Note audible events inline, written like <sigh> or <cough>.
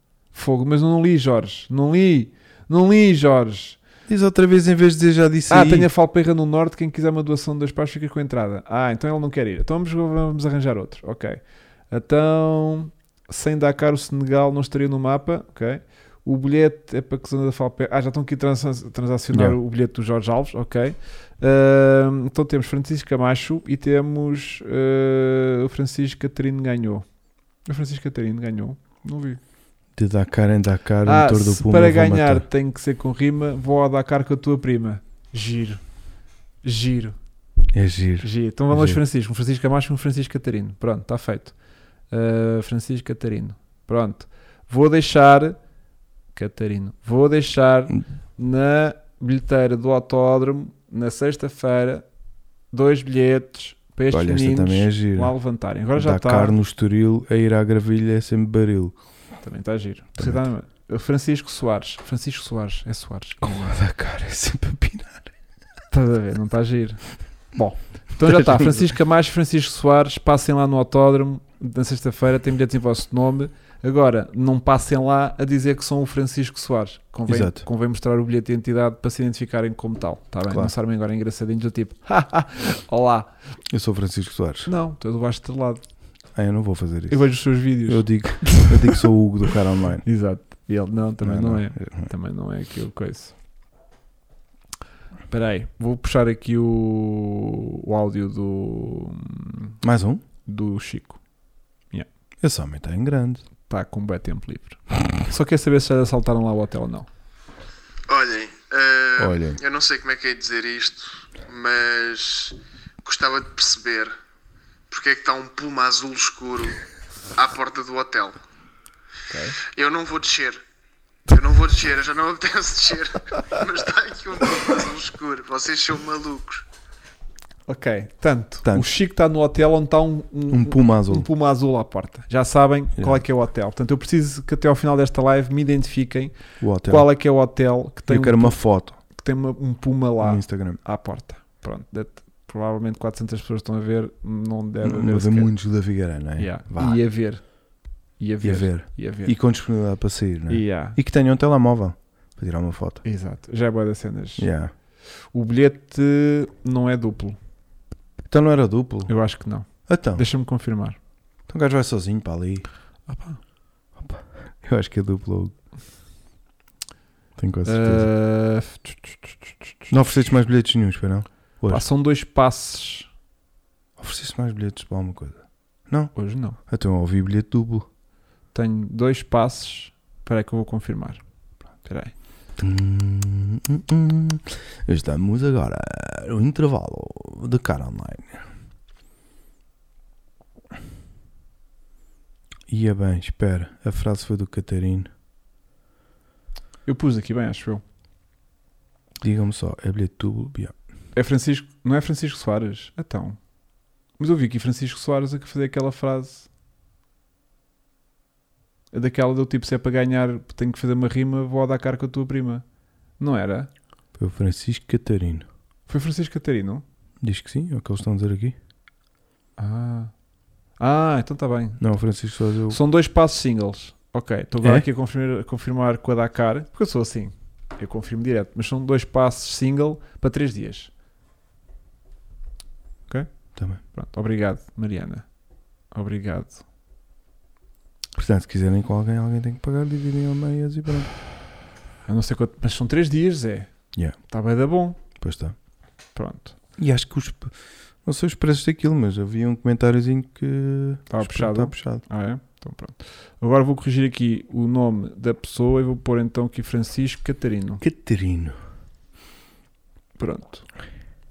Fogo, mas não li, Jorge. Não li. Não li, Jorge. Diz outra vez em vez de dizer já disse Ah, aí. tem a Falpeira no Norte. Quem quiser uma doação de dois paus fica com a entrada. Ah, então ele não quer ir. Então vamos, vamos arranjar outro. Ok. Então, sem Dakar, o Senegal não estaria no mapa. Ok. O bilhete é para que zona da Falpeira. Ah, já estão aqui transa- transacionar Yeah. o bilhete do Jorge Alves. Ok. Ahm, então temos Francisco Camacho e temos eh, o Francisco Catarino ganhou. O Francisco Catarino ganhou. Não vi. De Dakar em Dakar, o Ah, motor do se Puma. para vai ganhar matar. tem que ser com rima, vou ao Dakar com a tua prima. Giro. Giro. É giro. Giro. Então vamos aos Giro. Francisco. Um Francisco Camacho e um Francisco Catarino. Pronto, está feito. Uh, Francisco Catarino. Pronto. Vou deixar. Catarino. Vou deixar na bilheteira do autódromo, na sexta-feira, dois bilhetes para estes Olha, esta meninos também é giro. lá levantarem. Agora já Dakar está. no Estoril, a ir à gravilha é sempre baril. Também está giro. Também Cidade- Francisco Soares. Francisco Soares. É Soares. A Dakar é sempre a pinar. Estás a ver, não está a giro. Bom, então já <laughs> está. Francisco Camacho e Francisco Soares, passem lá no autódromo na sexta-feira, tem bilhetes em vosso nome. Agora, não passem lá a dizer que são o Francisco Soares. Convém, Exato. convém mostrar o bilhete de identidade para se identificarem como tal. Está bem? Claro. Não sabem agora engraçadinhos do tipo, "Haha, olá. Eu sou Francisco Soares. Não, estou do baixo estrelado. Ah, eu não vou fazer isso. Eu vejo os seus vídeos. Eu digo, eu digo que sou o Hugo do Cara Online. Exato. E ele, não, também não é. Também não é aquilo coisa. Espera aí, vou puxar aqui o, o áudio do, Mais um? do Chico. Esse homem está em grande. Está com um bué tempo livre. Só quer saber se já assaltaram lá o hotel ou não. Olhem, ah, Olhem. eu não sei como é que é dizer isto, mas gostava de perceber porque é que está um puma azul escuro à porta do hotel. Eu não vou descer. Eu não vou descer, eu já não me apetece descer. <laughs> Mas está aqui um puma azul escuro. Vocês são malucos. Ok, tanto. Tanto. O Chico está no hotel onde está um, um, Um puma azul. um puma azul à porta. Já sabem qual é que é o hotel. Portanto, eu preciso que até ao final desta live me identifiquem O hotel. qual é que é o hotel que tem, Então. eu um, quero uma foto que tem uma- um puma lá no Instagram. à porta. Pronto, that- provavelmente 400 pessoas estão a ver, não deve haver Mas é sequer. muitos da Figueira, não é? Yeah. Vá. E a ver. E a E a ver. ver. E a ver. E com disponibilidade para sair, não é? Yeah. E que tenham um telemóvel para tirar uma foto. Exato. Já é boa das cenas. Yeah. O bilhete não é duplo. Então não era duplo? Eu acho que não. Então, Deixa-me confirmar. então o gajo vai sozinho para ali. Eu acho que é duplo. Hugo. Tenho quase certeza. Ah, Não ofereceste mais bilhetes nenhums, para não? pá, são dois passes. Ofereceste mais bilhetes para alguma coisa. Hoje não. Então eu ouvi bilhete duplo. Tenho dois passes. Espera aí que eu vou confirmar. Espera aí. Hum, hum, hum. Estamos agora no intervalo de cara online. Ia é bem, espera. A frase foi do Catarino. Eu pus aqui bem, acho eu. Digam-me só, é bilhete tubo? Yeah. É Francisco. Não é Francisco Soares? Então. Mas eu vi aqui Francisco Soares a que fazer aquela frase. É Daquela do tipo, se é para ganhar, tenho que fazer uma rima, vou dar cara com a tua prima. Não era? Foi É o Francisco Catarino. Foi Francisco Catarino? Diz que sim, é o que eles estão a dizer aqui. Ah. Ah, então está bem. Não, o Francisco Soares é o. São dois passos singles. Ok, estou agora É? aqui a confirmar, a confirmar com a Dakar, porque eu sou assim, eu confirmo direto, mas são dois passos single para três dias. Tá bem. Pronto, obrigado, Mariana. Obrigado. Portanto, se quiserem com alguém, alguém tem que pagar, dividem ao meias e pronto. Eu não sei quanto, mas são três dias, é. Yeah. Está bem da bom. Pois está. Pronto, E acho que os. Não sei os preços daquilo, mas havia um comentáriozinho que. estava puxado. Estava puxado. Ah, é? Então pronto. Agora vou corrigir aqui o nome da pessoa e vou pôr então aqui Francisco Catarino. Catarino. Pronto.